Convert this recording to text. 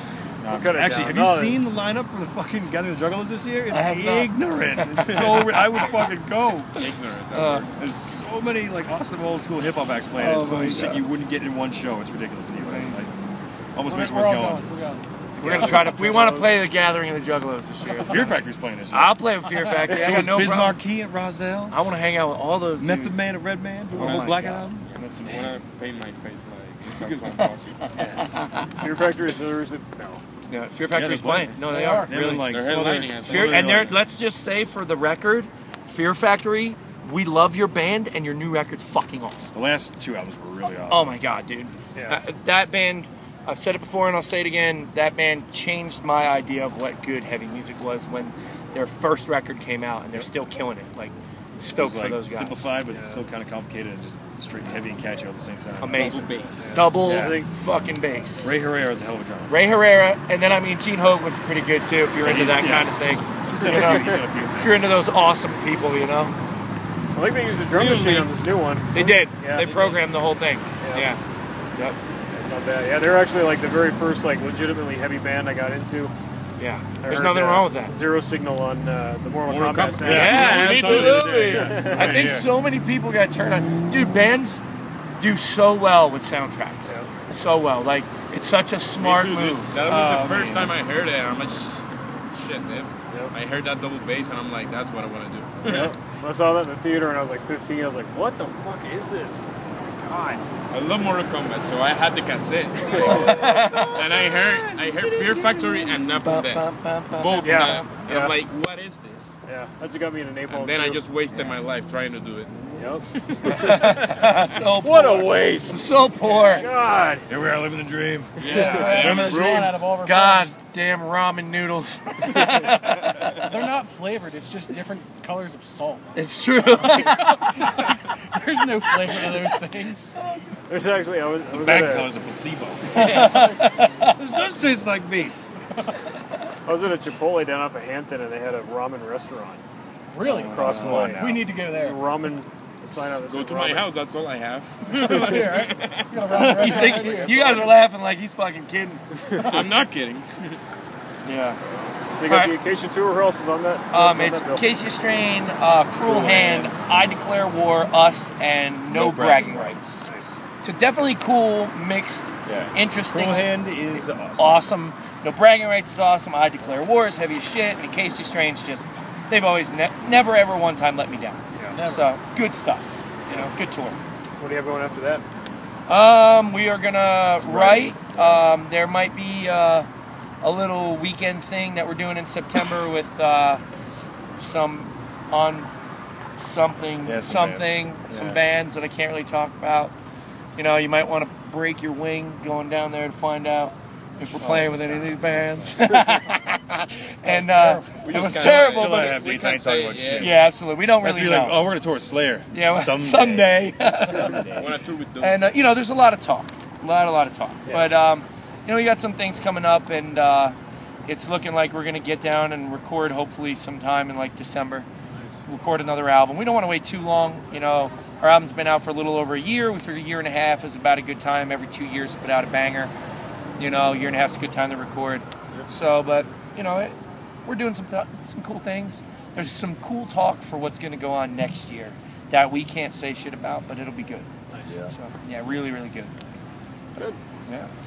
Cut it Um, actually, down. Oh, have you No, seen the lineup for the fucking Gathering of the Juggalos this year? It's have not. ignorant. It's so ri- I would fucking go. Uh, Ignorant. There's so many like awesome old school hip hop acts playing. Oh it's so my much shit God. you wouldn't get in one show. It's ridiculous in the US. Like, almost makes it We're worth all going. going. We're gonna try to. We want to play the Gathering of the Juggalos this year. Fear Factory's playing this year. I'll play with Fear Factory. I so got is no problem. Bismarck Key and Rozelle. I want to hang out with all those Method dudes. Man and Red Man. The Oh whole my Blackout God. album. That's when I paint my face like it's a black boss. Fear Factory is seriously no. No, Fear Yeah, they're Factory's playing. playing. No, they, They are. are. They're really. in, like They're some headlining other- it. some Fear, other, and they're, like- let's just say for the record, Fear Factory, we love your band and your new record's fucking awesome. the last two albums were really awesome. Oh my god, dude. Yeah. Uh, that band, I've said it before and I'll say it again, that band changed my idea of what good heavy music was when their first record came out and they're still killing it. Like, It stoked was like for those guys. simplified, but Yeah. it's still kind of complicated and just straight and heavy and catchy all at the same time. Amazing. Double, bass. Yeah. I think- fucking bass. Ray Herrera is a hell of a drummer. Ray Herrera, and then I mean Gene Hoagland's pretty good too if you're into he's- that yeah. kind of thing. He's You done know, a few, he's done a few things. If you're into those awesome people, you know. I think they used a drum Needle machine on Leaps. this new one. They did. Mm-hmm. Yeah. they programmed the whole thing. Yeah. Yeah. It's not bad. Yeah, they're actually like the very first like legitimately heavy band I got into. Yeah. I There's heard, nothing uh, wrong with that. Zero signal on uh, the Mortal, Mortal Kombat Kombat. sound. Yeah, we saw it the other day. absolutely. I Yeah. think Yeah. so many people got turned on. Dude, bands do so well with soundtracks. Yeah. So well. Like it's such a smart move. That was Oh, the first man. time I heard it. I'm like, "Sh- shit, dude. Yep. I heard that double bass and I'm like, that's what I want to do. Yep. When I saw that in the theater and I was like 15. I was like, what the fuck is this? I love Mortal Kombat, so I had the cassette. and I heard I heard Fear Factory and Napalm Death. Both Yeah. of them. And Yeah. Oh, I'm like, what is this? Yeah, that's what got me into Napalm. And then I too. just wasted my life trying to do it. Yep. So poor. what a waste. so poor. God. Here we are living the dream. Yeah. God damn ramen noodles. They're not flavored. It's just different colors of salt. It's true. There's no flavor to those things. There's actually I was, I was Back at though a, is a placebo. this does taste like beef. I was at a Chipotle down off of Hampton and they had a ramen restaurant Really? across the come on way. now. We need to go There's a there. ramen a sign out that Go says to my ramen. house, that's all I have. Here, right? We got a ramen you, restaurant right here. think, you guys are laughing like he's fucking kidding. I'm not kidding. Yeah. So you got Alright. the Acacia Tour. Who else is on that? who else Um, is on it's that bill? Casey Strain, uh, Cruel Hand, I Declare War, Us, and No, No bragging, Bragging Rights. So definitely cool, mixed, Yeah. interesting, Cool hand is awesome. awesome. No Bragging Rights is awesome. I Declare War is heavy as shit. And Casey Strain's just, they've always ne- never ever one time let me down. Never. So good stuff. You know, good tour. What do you have going after that? Um, we are gonna right. write. Um, there might be uh, a little weekend thing that we're doing in September with uh, some on something Yeah, some something bands. some Yeah. bands that I can't really talk about. You know, you might want to break your wing going down there to find out if we're playing with any of these bands. and uh, it was kinda- terrible, Until Till I but have we dates, can I ain't say talking it, about yeah. shit. yeah, absolutely. We don't Must really be like, know. oh, we're gonna tour Slayer. yeah, well, someday. someday. I want to tour with them. and uh, you know there's a lot of talk a lot a lot of talk Yeah. but um, you know we got some things coming up and uh, it's looking like we're gonna get down and record hopefully sometime in like December. Record another album. We don't want to wait too long. You know, our album's been out for a little over a year. We figure a year and a half is about a good time. Every two years, to put out a banger. You know, a year and a half's a good time to record. So, but you know, it, we're doing some th- some cool things. There's some cool talk for what's going to go on next year that we can't say shit about, but it'll be good. Nice. Yeah. So, yeah, really, really good. Good. Yeah.